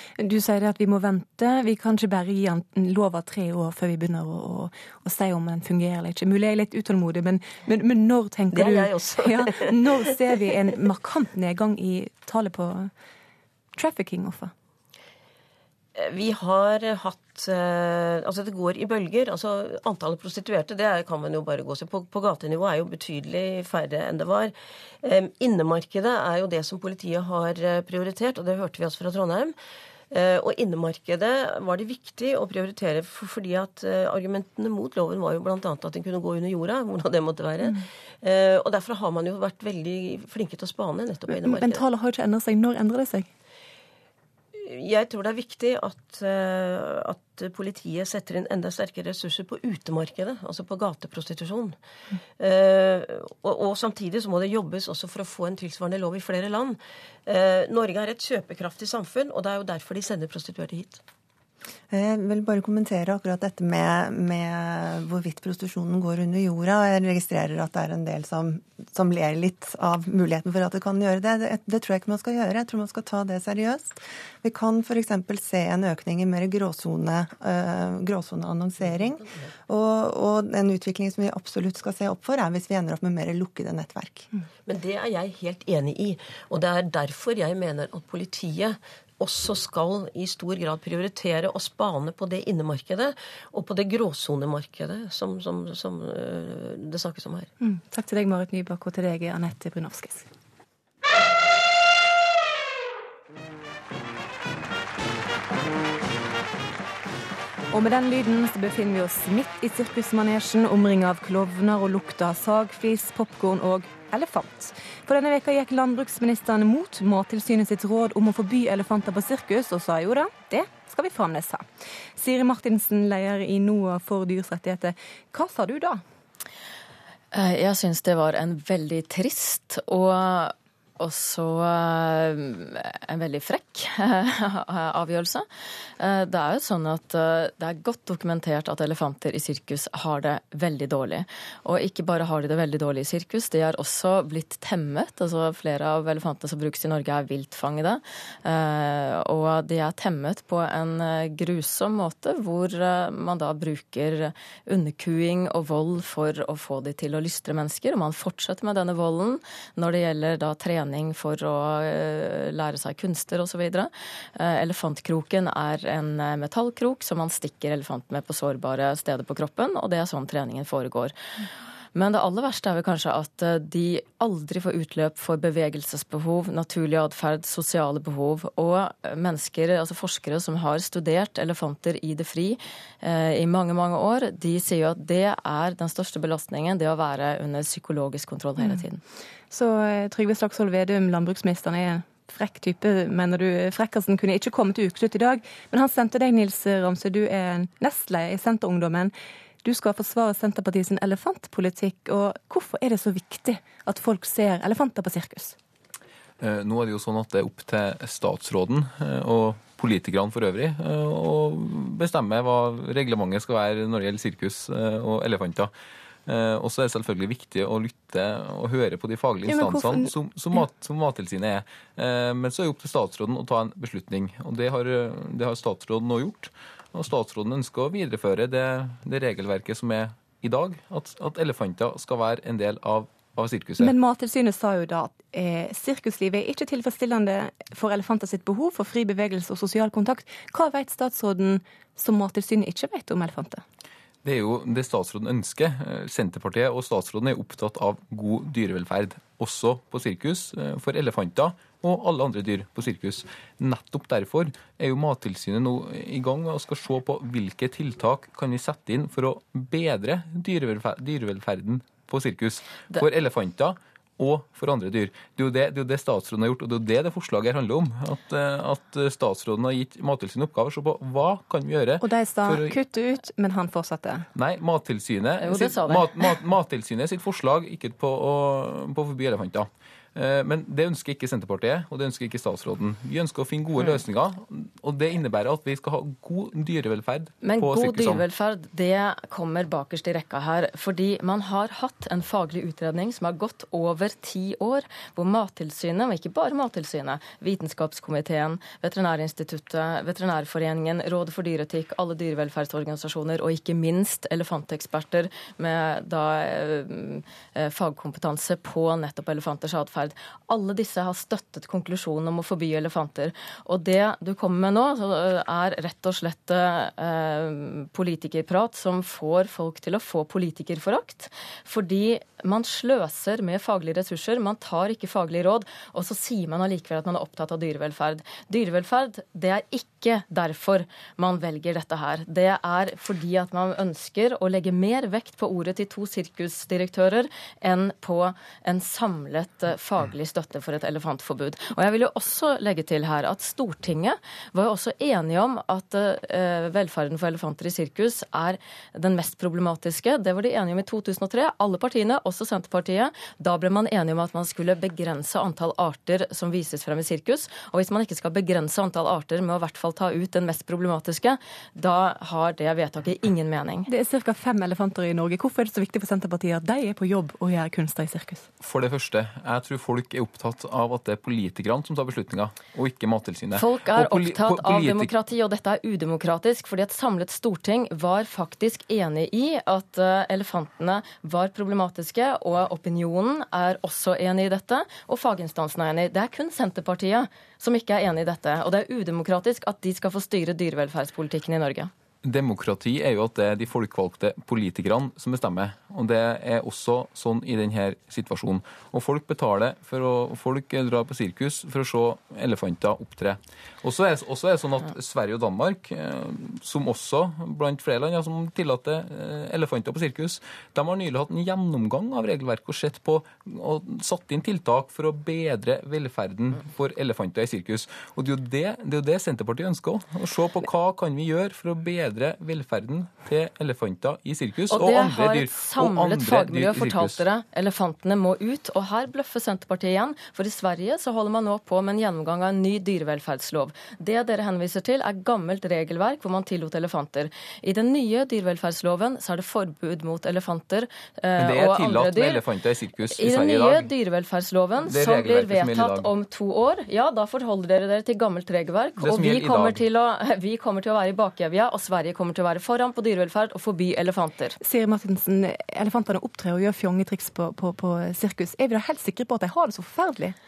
Du sier at vi må vente. Vi kan ikke bare gi en lov av tre år før vi begynner å, å, å, si om den fungerer eller ikke. Mulig jeg er litt utålmodig, men, men, men når tenker du Det er jeg også. ja, når ser vi en markant nedgang i tallet på trafficking-offer? Vi har hatt eh, Altså, det går i bølger. Altså, Antallet prostituerte det kan man jo bare gå seg på. På gatenivå er jo betydelig færre enn det var. Innemarkedet er jo det som politiet har eh, prioritert, og det hørte vi også fra Trondheim. Eh, og innemarkedet var det viktig å prioritere fordi at argumentene mot loven var jo bl.a. at den kunne gå under jorda, hvordan det måtte være. Mm. Og derfor har man jo vært veldig flinke til å spane nettopp innemarkedet. Men tallet har ikke endret seg. Når endrer det seg? Jeg tror det er viktig at, eh, at, politiet setter inn enda sterkere ressurser på utemarkedet, altså på gateprostitusjon. Mm. Uh, og, og, samtidig så må det jobbes også for å få en tilsvarende lov i flere land. Uh, Norge er et kjøpekraftig samfunn, og det er jo derfor de sender prostituerte hit. Jeg vil bare kommentere akkurat dette med, med, hvorvidt prostitusjonen går under jorda. Jeg registrerer at det er en del som, som ler litt av muligheten for at det kan gjøre det. det. det. tror jeg ikke man skal gjøre. Jeg tror man skal ta det seriøst. Vi kan f.eks. se en økning i mer uh, gråsoneannonsering. Og, og, en utvikling som vi absolutt skal se opp for, er hvis vi ender opp med mer lukkede nettverk. Men det er jeg helt enig i. Og det er derfor jeg mener at politiet også skal i stor grad prioritere å spane på det innemarkedet og på det gråsonemarkedet som, som, som uh, det snakkes om her. Mm. Takk til deg, Marit Nybakk, og til deg, Anette Brunovskis. Og med den lyden så befinner vi oss midt i sirkusmanesjen, omringet av klovner og lukta av sagflis, popkorn og elefant. For denne veka gikk landbruksministeren mot Mattilsynet sitt råd om å forby elefanter på sirkus, og sa jo da, det skal vi fremdeles ha. Siri Martinsen, leder i NOA for dyrs rettigheter. Hva sa du da? Eh, jeg syns det var en veldig trist og også en veldig frekk avgjørelse. Det er jo sånn at det er godt dokumentert at elefanter i sirkus har det veldig dårlig. Og ikke bare har de det veldig dårlig i sirkus, de er også blitt temmet. Altså flere av elefantene som brukes i Norge er viltfangede. Og de er temmet på en grusom måte, hvor man da bruker underkuing og vold for å få de til å lystre mennesker. Og man fortsetter med denne volden når det gjelder da trening for å eh, lære seg kunster osv. Eh, elefantkroken er en eh, metallkrok som man stikker elefanten med på sårbare steder på kroppen, og det er sånn treningen foregår. Men det aller verste er vel kanskje at de aldri får utløp for bevegelsesbehov, naturlig atferd, sosiale behov. Og mennesker, altså forskere som har studert elefanter i det fri eh, i mange, mange år, de sier jo at det er den største belastningen, det å være under psykologisk kontroll hele mm. tiden. Mm. Så eh, Trygve Slagsvold Vedum, landbruksministeren, er frekk type, mener du. Frekkasen kunne ikke komme til ukeslutt i dag, men han sendte deg, Nils Ramsø, du er nestleder i Senterungdommen. Du skal forsvare Senterpartiet sin elefantpolitikk, og hvorfor er det så viktig at folk ser elefanter på sirkus? Eh, nå er det jo sånn at det er opp til statsråden eh, og politikerne for øvrig å bestemme hva reglementet skal være når det gjelder sirkus og elefanter. Eh, og så er det selvfølgelig viktig å lytte og høre på de faglige instansene, som, som, mat, som, Mattilsynet er. Eh, men så er det opp til statsråden å ta en beslutning. Og det har, det har statsråden nå gjort. Og statsråden ønsker å videreføre det, det regelverket som er i dag, at, at, elefanter skal være en del av, av sirkuset. Men Mattilsynet sa jo da at eh, sirkuslivet er ikke tilfredsstillende for elefanter sitt behov for fri bevegelse og sosial kontakt. Hva vet statsråden som Mattilsynet ikke vet om elefanter? Det er jo det statsråden ønsker. Eh, Senterpartiet og statsråden er opptatt av god dyrevelferd, også på sirkus, eh, for elefanter og alle andre dyr på sirkus. Nettopp derfor er jo Mattilsynet nå i gang og skal se på hvilke tiltak kan vi sette inn for å bedre dyrevelferden på sirkus. For elefanter og for andre dyr. Det er jo det, det, er det statsråden har gjort, og det er jo det det forslaget her handler om. At, eh, at statsråden har gitt Mattilsynet oppgaver. Se på hva kan vi gjøre Og de sa å... kutte ut, men han fortsatte? Nei, Mattilsynet, jo, sitt, mat, mat, Mattilsynet sitt forslag gikk på å, på å forby elefanter. Eh, men det ønsker ikke Senterpartiet, og det ønsker ikke statsråden. Vi ønsker å finne gode mm. løsninger, og det innebærer at vi skal ha god dyrevelferd Men på god dyrevelferd, det kommer bakerst i rekka her. Fordi man har hatt en faglig utredning som har gått over ti år, hvor Mattilsynet, og ikke bare Mattilsynet, Vitenskapskomiteen, Veterinærinstituttet, Veterinærforeningen, Rådet for dyreetikk, alle dyrevelferdsorganisasjoner og ikke minst elefanteksperter med da eh, fagkompetanse på nettopp elefanters atferd atferd. Alle disse har støttet konklusjonen om å forby elefanter. Og det du kommer med nå, er rett og slett eh, politikerprat som får folk til å få politikerforakt. Fordi man sløser med faglige ressurser, man tar ikke faglige råd, og så sier man allikevel at man er opptatt av dyrevelferd. Dyrevelferd, det er ikke derfor man velger dette her. Det er fordi at man ønsker å legge mer vekt på ordet til to sirkusdirektører enn på en samlet eh, faglig støtte for et elefantforbud. Og jeg vil jo også legge til her at Stortinget var jo også enige om at uh, velferden for elefanter i sirkus er den mest problematiske. Det var de enige om i 2003, alle partiene, også Senterpartiet. Da ble man enige om at man skulle begrense antall arter som vises frem i sirkus. Og hvis man ikke skal begrense antall arter med å i hvert fall ta ut den mest problematiske, da har det vedtaket ingen mening. Det er ca. fem elefanter i Norge. Hvorfor er det så viktig for Senterpartiet at de er på jobb og gjør kunster i sirkus? For det første, jeg tror folk er opptatt av at det er politikerne som tar beslutninger, og ikke Mattilsynet. Folk er opptatt av demokrati, og dette er udemokratisk, fordi et samlet storting var faktisk enig i at eh, elefantene var problematiske, og opinionen er også enig i dette, og faginstansene er enig. Det er kun Senterpartiet som ikke er enig i dette, og det er udemokratisk at de skal få styre dyrevelferdspolitikken i Norge. Demokrati er jo at det er de folkevalgte politikerne som bestemmer. Og det er også sånn i denne situasjonen. Og folk betaler for å Folk drar på sirkus for å se elefanter opptre. Og så er, det sånn at Sverige og Danmark, eh, som også blant flere land ja, som tillater eh, elefanter på sirkus, de har nylig hatt en gjennomgang av regelverket og sett på og satt inn tiltak for å bedre velferden for elefanter i sirkus. Og det er jo det, det, er jo det Senterpartiet ønsker òg. Å se på hva kan vi gjøre for å bedre bedre velferden til elefanter i sirkus og, og andre dyr. Og det har et samlet fagmiljø fortalt dere. Elefantene må ut. Og her bløffer Senterpartiet igjen. For i Sverige så holder man nå på med en gjennomgang av en ny dyrevelferdslov. Det dere henviser til, er gammelt regelverk hvor man tillot elefanter. I den nye dyrevelferdsloven så er det forbud mot elefanter og andre dyr. Men det er tillatt med elefanter i sirkus i, I Sverige i dag. I den nye dyrevelferdsloven, som blir vedtatt om to år, ja, da forholder dere dere til gammelt regelverk. Og vi kommer, å, vi kommer, til å, være i bakevja, og Sverige kommer til å være foran på dyrevelferd og forby elefanter. Siri Martinsen, elefantene opptrer og gjør fjongetriks på, på, på sirkus. Er vi da helt sikre på at de har det så forferdelig?